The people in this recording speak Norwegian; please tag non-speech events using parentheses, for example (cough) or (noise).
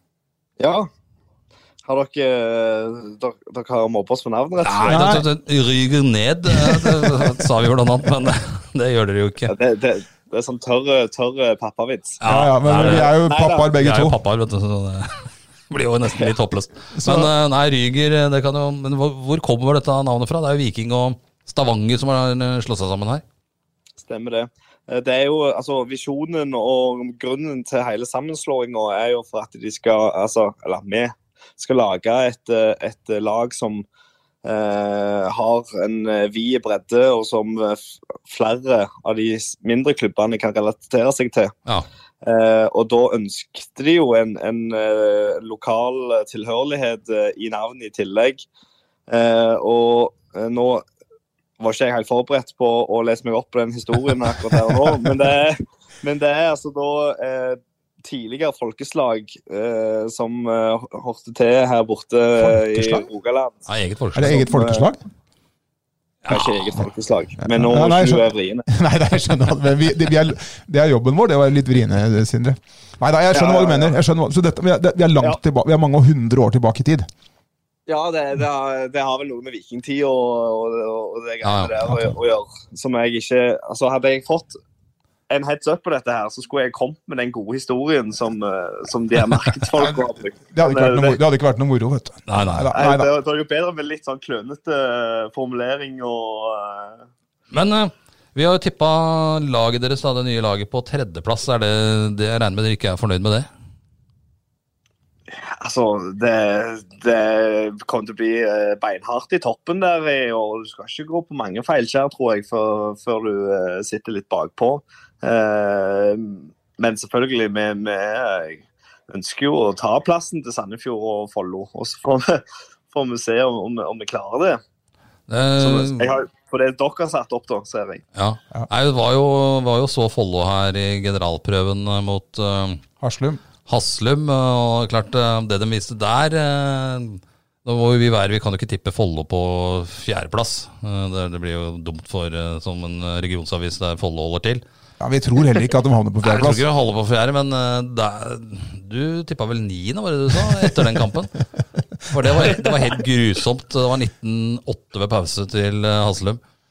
Ja. Har dere, eh, dere, dere har mobba oss med navn, rett og slett? Nei, det, det, det ryger ned, eh, det, det sa vi blant annet, men eh, det gjør dere jo ikke. Ja, Det, det, det er sånn tørr tørr pappavits. Ja, ja, men vi er jo Nei da, pappaer begge jeg er jo to. pappaer, vet du, så det (laughs) blir jo nesten litt håpløst. Så- Men eh, nei, Ryger, eh, det kan jo Men hvor, hvor kommer dette navnet fra? Det er jo Viking og Stavanger som har eh, slått seg sammen her. Stemmer det. Eh, Det er jo, altså, Visjonen og grunnen til hele sammenslåinga er jo for at de skal, altså, eller vi skal lage et, eh, et lag som eh, har en eh, vid bredde, og som eh, f- flere av de s- mindre klubbene kan relatere seg til. Ja. Eh, og da ønsket de jo en, en eh, lokal eh, tilhørighet eh, i navnet i tillegg. Eh, og eh, nå var ikke jeg helt forberedt på å lese meg opp på den historien akkurat her og nå, men det, er- men det er altså da eh, tidligere folkeslag eh, som eh, hørte til her borte eh, i Folkeslag? Rogaland. Ja, eget Er folkeslag. det eget folkeslag? Kanskje eget folkeslag, men nå Ja, nei, er jeg du skjønner. vriene. (laughs) Nei, nei, jeg skjønner at- men vi, det, vi er, det er jobben vår, det å være litt vriene, Sindre. Nei, nei, jeg skjønner Ja, hva du ja, ja. mener. Jeg skjønner hva, så dette, vi, er, det- vi, er langt Ja. tilbake, vi er mange hundre år tilbake i tid. Ja, det, det, har, det har vel noe med vikingtid og, og, og det Ja, greiene der å, å gjøre. Som jeg ikke Altså, hadde jeg fått en heads up på dette her, så skulle jeg kommet med den gode historien som, eh, som de her markedsfolka har (laughs) brukt. Det hadde ikke vært noe, Men, moro- det hadde ikke vært noe moro, vet du. Nei, nei. Neida, Nei, neida. det, det er jo bedre med litt sånn klønete eh, formulering og eh, Men eh, vi har jo tippa laget deres, da, det nye laget, på tredjeplass. Er det, det jeg regner med dere ikke er fornøyd med det? Altså, det, det kommer til å bli eh, beinhardt i toppen der, eh, og du skal ikke gå på mange feilskjær, tror jeg, før, før du eh, sitter litt bakpå. Eh, Men selvfølgelig, vi, vi ønsker jo å ta plassen til Sandefjord og Follo, og så får vi, (laughs) får vi se om, om, om vi klarer det. Så Eh, jeg har, for det er dere har satt opp, da, ser jeg. ja. Ja. Nei, det var jo, var jo så Follo her i generalprøven eh, mot eh, Haslum. Haslum. eh, Og klart, eh, det de viste der eh, Da må jo vi være, vi kan jo ikke tippe Follo på fjerdeplass. Eh, Det, det blir jo dumt for eh, som en regionsavis der Follo holder til. Ja, Vi tror heller ikke at de havner Nei, jeg på tror fjerdeplass. ikke vi holder på fjerde, men eh, det er- du tippa vel niende, var det du sa, etter den kampen? For det var, det var helt grusomt. Det var 19-8 ved pause til eh, Haslum.